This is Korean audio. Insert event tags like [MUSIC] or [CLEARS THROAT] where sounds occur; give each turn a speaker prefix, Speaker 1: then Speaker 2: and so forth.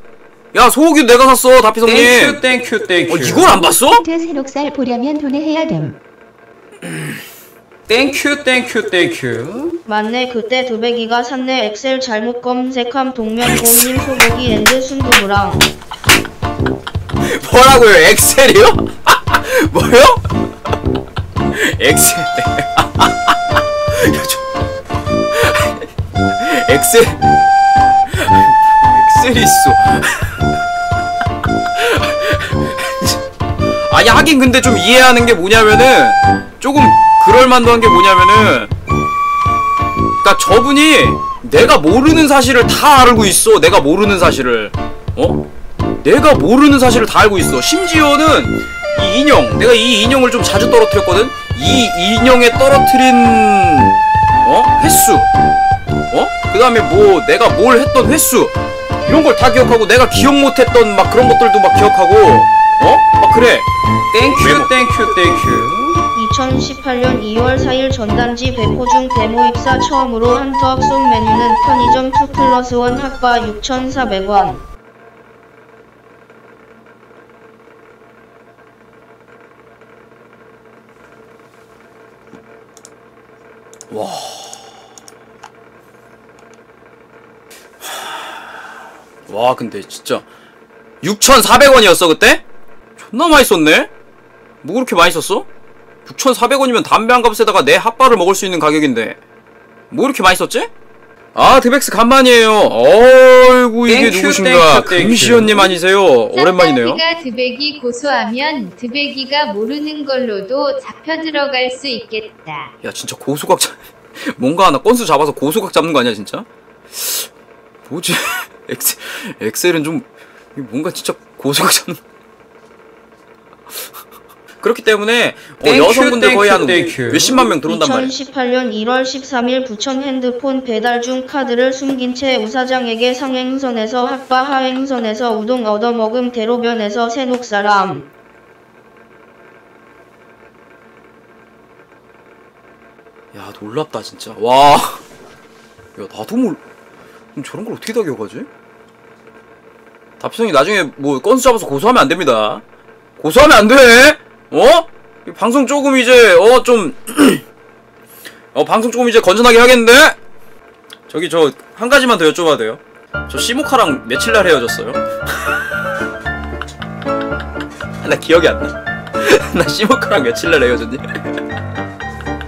Speaker 1: 야 소고기도 내가 샀어 다피성님.
Speaker 2: 땡큐 땡큐 땡큐
Speaker 1: 어 이걸 안 봤어?
Speaker 3: 트 새록살 보려면 돈을 해야 됨.
Speaker 2: 땡큐 땡큐 땡큐
Speaker 4: 맞네 그때 두배기가 샀네. 엑셀 잘못 검색함 동면공님 소고기 앤드 순두부랑.
Speaker 1: 뭐라고요 엑셀이요? [LAUGHS] 뭐요? 엑셀. [LAUGHS] 엑셀. 엑셀이 있어. [LAUGHS] 아니 하긴 근데 좀 이해하는 게 뭐냐면은 조금 그럴만도 한 게 뭐냐면은 그니까 저분이 내가 모르는 사실을 다 알고 있어 내가 모르는 사실을 어? 내가 모르는 사실을 다 알고 있어 심지어는 이 인형 내가 이 인형을 좀 자주 떨어뜨렸거든 이 인형에 떨어뜨린 어? 횟수 어? 그 다음에 뭐 내가 뭘 했던 횟수 이런 걸 다 기억하고 내가 기억 못했던 막 그런 것들도 막 기억하고 어? 막 그래
Speaker 2: 땡큐. 땡큐 땡큐
Speaker 4: 2018년 2월 4일 전단지 배포 중 데모 입사 처음으로 한턱 쏜 메뉴는 편의점 2 플러스 1 핫바 6,400원
Speaker 1: 와 근데 진짜 6,400원이었어 그때? 존나 썼네? 뭐 그렇게 썼어? 6,400원이면 담배 한 값에다가 내 핫바를 먹을 수 있는 가격인데 뭐 이렇게 많이 썼지? 아 드백스 간만이에요 어이구 이게
Speaker 2: 땡큐,
Speaker 1: 누구신가. 금시연님 아니세요 오랜만이네요
Speaker 5: 가 드백이 고소하면 드백이가 모르는 걸로도 잡혀 들어갈 수 있겠다.
Speaker 1: 야 진짜 고소각 잡 [LAUGHS] 뭔가 하나 건수 잡아서 고소각 잡는 거 아니야 진짜? 뭐지? [LAUGHS] 엑셀 엑셀은 좀 뭔가 진짜 고소각 잡는 그렇기 때문에 어,
Speaker 2: 땡큐,
Speaker 1: 여성분들 거의 한
Speaker 2: 땡큐.
Speaker 1: 몇십만 명 들어온단 말이야
Speaker 4: 2018년 1월 13일 부천 핸드폰 배달 중 카드를 숨긴 채 우사장에게 상행선에서 핫바 하행선에서 우동 얻어먹음 대로변에서 새녹사람
Speaker 1: 야 놀랍다 진짜 와. 야 나도 몰 그럼 저런 걸 어떻게 다 기억하지? 다피성이 나중에 뭐 건수 잡아서 고소하면 안 됩니다. 고소하면 안 돼. 어? 이 방송 조금 이제 어 좀 [CLEARS THROAT] 어 방송 조금 이제 건전하게 하겠는데? 저기 저 한 가지만 더 여쭤봐도 돼요? 저 시모카랑 며칠 날 헤어졌어요? [LAUGHS] 나 기억이 안 나. [LAUGHS] 나 시모카랑 며칠 날 헤어졌니? [LAUGHS]